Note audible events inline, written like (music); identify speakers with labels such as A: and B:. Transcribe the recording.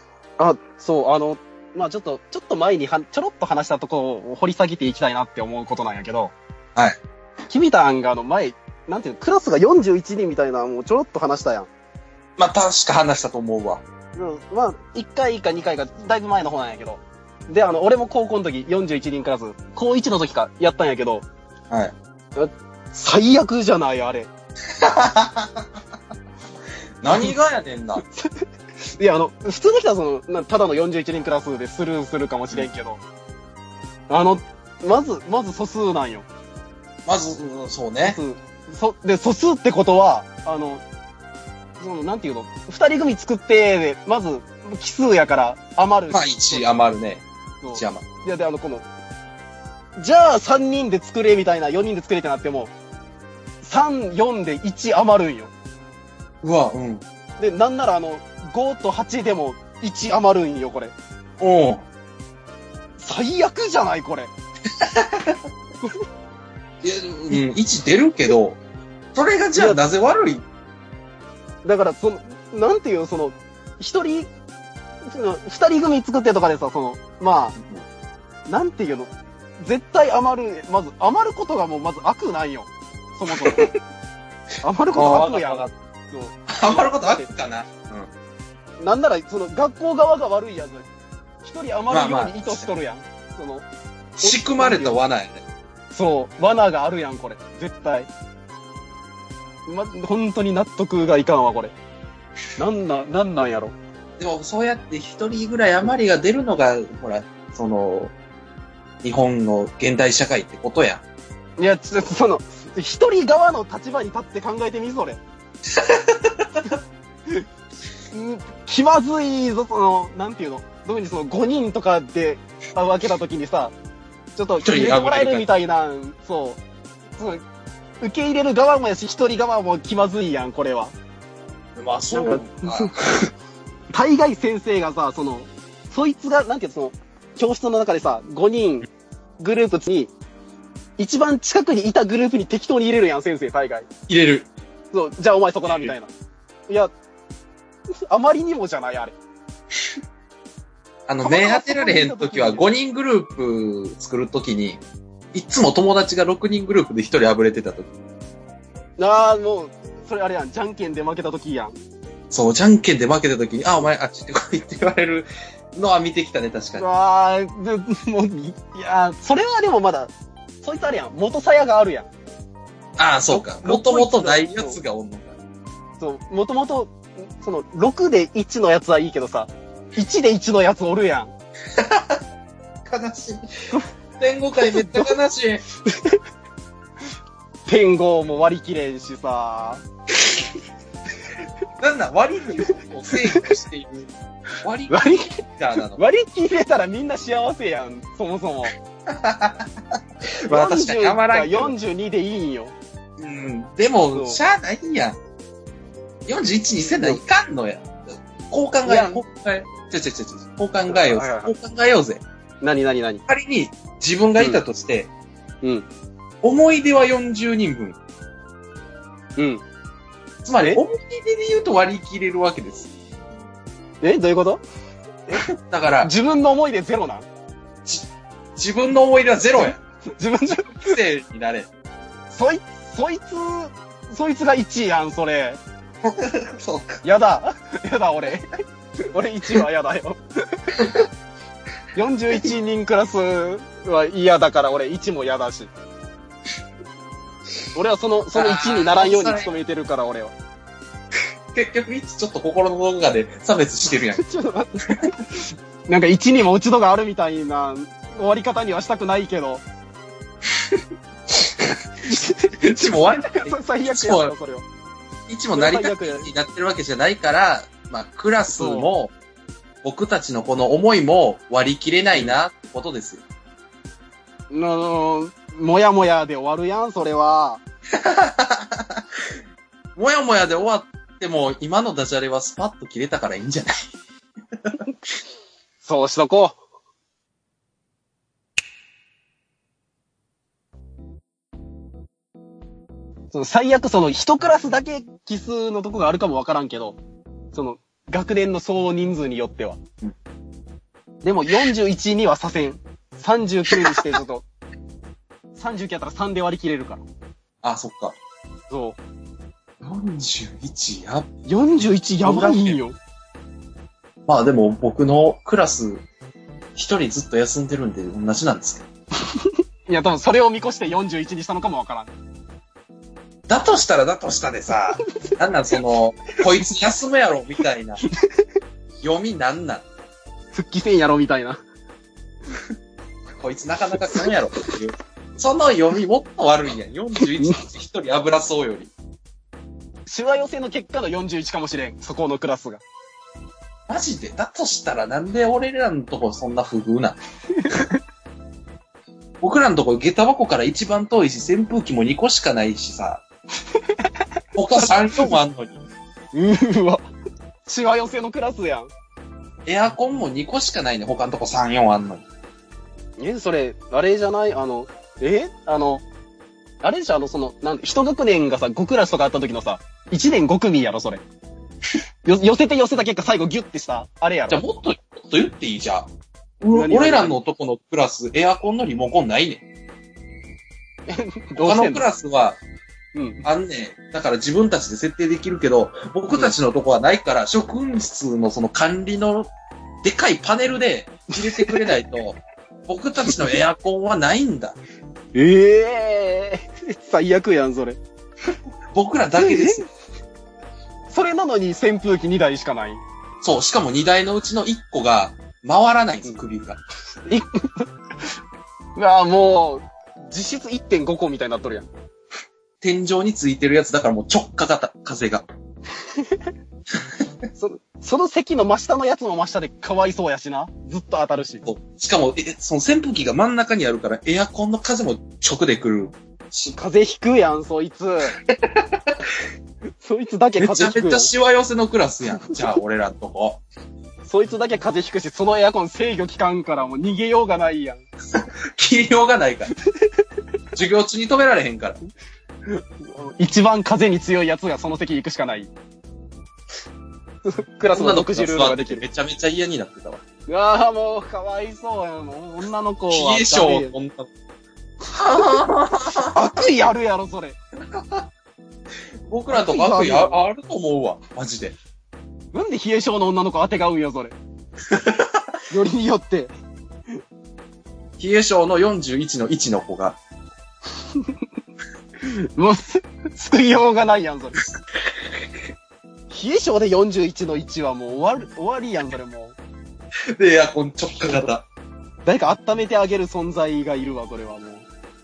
A: あ、そう、あの、まあちょっと、ちょっと前には、ちょろっと話したところを掘り下げていきたいなって思うことなんやけど。
B: はい。
A: 君たんがあの前、なんていうの、クラスが41人みたいな、もうちょろっと話したやん。
B: まあ、確か話したと思うわ。
A: うん、まあ、1回か2回か、だいぶ前の方なんやけど。で、あの、俺も高校の時41人クラス、高1の時か、やったんやけど、
B: はい。
A: 最悪じゃない、あれ。
B: 何がやねんな。
A: いや、あの、普通の人はその、なただの41人クラスでスルーするかもしれんけど、あの、まず、まず素数なんよ。
B: まず、うんそうね。
A: 素数。そ、で、素数ってことは、あの、その、なんていうの、二人組作って、で、まず、奇数やから余る。
B: まあ、1余るね。
A: そう
B: 1余る。
A: いや、で、あの、この、じゃあ3人で作れみたいな、4人で作れってなっても、3、4で1余るんよ。
B: うわ、うん。
A: で、なんならあの、5と8でも1余るんよ、これ。
B: おう
A: 最悪じゃない、これ。
B: いやうん、1出るけど、それがじゃあなぜ悪い
A: だから、その、なんていうの、その、一人、その二人組作ってとかでさ、その、まあ、なんていうの、絶対余る、まず、余ることがもうまず悪なんよ。そもそも。余ること悪やん。そう
B: 余ることあるかな。
A: なんなら、その、学校側が悪いやつ。一人余るよ
B: まあ
A: う
B: まあ
A: に意図しとるやん。その、
B: 仕組まれた罠やね。
A: そう、罠があるやん、これ。絶対。ま、本当に納得がいかんわ、これ。なんな、なんなんやろ。
B: でも、そうやって一人ぐらい余りが出るのが、ほら、その、日本の現代社会ってことやん。
A: いや、ちょっとその、一人側の立場に立って考えてみ、それ。うん (laughs) 気まずいぞ、その、なんていうの。特にその5人とかで会うわけたときにさ、ちょっと
B: 一人
A: 入れてもらえるみたいな、そう。その受け入れる側もやし、一人側も気まずいやん、これは。
B: まあ、そ
A: なん
B: うか。 (laughs)
A: 大概先生がさ、その、そいつが、なんていうの、その、教室の中でさ、5人グループに、一番近くにいたグループに適当に入れるやん、先生、大概。
B: 入れる。
A: そう、じゃあお前そこな、みたいな。いや、あまりにもじゃない、あれ。
B: あの、目当てられへんときは5人グループ作るときに、いつも友達が6人グループで1人あぶれてたとき。
A: ああ、もう、それあれやん、じゃんけんで負けた時やん。
B: そう、じゃんけんで負けたときに、あ、お前あっち行ってこいって言われるのは見てきたね、確かに。
A: ああ、でもう、いやー、それはでもまだ、そいつあれやん、元さやがあるやん。
B: ああ、そうか。もともとないやつがおんのか。
A: そう、もともと、その、6で1のやつはいいけどさ、1で1のやつおるやん。
B: 悲しい。天5回めっちゃ悲しい。
A: 天号も割り切れんしさ、
B: なんだ、割り切ることを制御している。割り切
A: 割り切れ、
B: りなの。
A: 割り切れたらみんな幸せやん、そもそも。
B: まあ確かに、あまらんけど。
A: 42でいいんよ。
B: うん、でも、しゃあないやん。41にせないかんのや。こう考え
A: いや
B: よう、こう考えよう。ちょちょちょちょ、こう考えよう
A: はいはいは
B: ぜ。こう考えようぜ。
A: なになになに
B: 仮に自分がいたとして、
A: うん。
B: 思い出は40人分。
A: うん。
B: つまり、
A: え
B: 思い出で言うと割り切れるわけです。
A: えどういうこと
B: だから、
A: 自分の思い出ゼロなん
B: 自分の思い出はゼロや。
A: 自分じゃ、
B: 不正にな
A: (laughs)
B: れ。
A: そい、そいつ、そいつが1位やん、それ。
B: そうか。
A: やだ。 (laughs) やだ、俺。俺1位はやだよ。41人クラスは嫌だから、俺1も嫌だし。俺はその、その1にならんように努めてるから、俺は。 (laughs)
B: 結局、いつちょっと心のどこかで差別して
A: (laughs)
B: るやん。
A: ちょっと待って。なんか1にも落ち度があるみたいな終わり方にはしたくないけど。
B: うちも割り
A: そ最悪や
B: そ
A: な、それは。
B: 一もなりたくになってるわけじゃないから、まあ、クラスも、僕たちのこの思いも割り切れないな、ってことですよ。
A: あのー、もやもやで終わるやん、それは。
B: もやもやで終わっても、今のダジャレはスパッと切れたからいいんじゃない
A: そうしとこう。その最悪その一クラスだけ奇数のとこがあるかもわからんけど、その学年の総人数によっては
B: う。
A: でも41には左遷。39にしてちょっと、39やったら3で割り切れるから。
B: (laughs) あ、そっか。
A: そ
B: 41やっ
A: う。41やばいんよ。
B: まあでも僕のクラス、一人ずっと休んでるんで同じなんですけど。
A: いや、多分それを見越して41にしたのかもわからん。
B: だとしたらだとしたで (laughs) さ、なんなんその、こいつ休むやろみたいな。読みなんなん
A: 復帰せんやろみたいな。
B: こいつなかなか来んやろっていう。その読みもっと悪いやん。41日一人油そうより。
A: 手話予選の結果の41かもしれん。そこのクラスが。
B: マジでだとしたらなんで俺らのとこそんな不遇なん (laughs) 僕らのとこ下駄箱から一番遠いし、扇風機も2個しかないしさ。他3、4あんのに。
A: うーわ。手話予選のクラスやん。
B: エアコンも2個しかないね。他のとこ3、4あんのに。
A: え、それ、あれじゃないあの、えあの、あれでしょあの、その、なん、一学年がさ、5クラスとかあった時のさ、1年5組やろ、それ。 (laughs) よ、寄せて寄せた結果最後ギュッてした、あれや
B: じゃあ
A: ろ。
B: もっと、もっと言っていいじゃん。
A: 何
B: 俺らのとこのクラス、エアコンのリモコンないねん。
A: どう
B: 他
A: して
B: の
A: ん
B: ク
A: の
B: ラスは
A: うん。
B: あんねん。だから自分たちで設定できるけど、僕たちのとこはないから、職員室のその管理のでかいパネルで入れてくれないと、僕たちのエアコンはないんだ。
A: ええー、最悪やん、それ。
B: 僕らだけですよ。
A: それなのに扇風機2台しかない。
B: そう、しかも荷台のうちの1個が回らないんです、首が。
A: うわあもう、実質1.5個みたいになっとるやん。
B: 天井についてるやつだからもう直下型、風が。
A: その、その席の真下のやつも真下でかわいそうやしな。ずっと当たるし。
B: そうしかも、え、その扇風機が真ん中にあるから、エアコンの風も直で来る。
A: 風邪ひくやん、そいつ。 (laughs) そいつだけ
B: めち
A: 風
B: ゃ
A: 邪ひく
B: めちゃ
A: やん。
B: しわ寄せのクラスやん。じゃあ、俺らのとこ。
A: そいつだけ風邪ひくし、そのエアコン制御期間からもう逃げようがないやん。
B: 切りようが
A: (laughs)
B: ないから。授業中に止められへんから。
A: 一番風に強いやつがその席行くしかない。 (laughs) クラスの独自ルールができる。
B: めちゃめちゃ嫌になってたわ。
A: うわあ、もう、かわいそうやん。もう女の子は
B: 冷え
A: ダメ
B: 性
A: や、
B: こんな。
A: (laughs) 悪意あるやろ、それ。
B: 僕らのとこ悪意ああると思うわ。マジで。
A: なんで冷え性の女の子当てがうんよ、
B: (laughs)
A: それ。よりによって。
B: 冷え性の41の1の子が、
A: もう、す救いようがないやん、それ。冷え性で41の1はもう終わる、終わりやん、それもう。
B: で、エアコン直下型。
A: 誰か温めてあげる存在がいるわ、それはもう。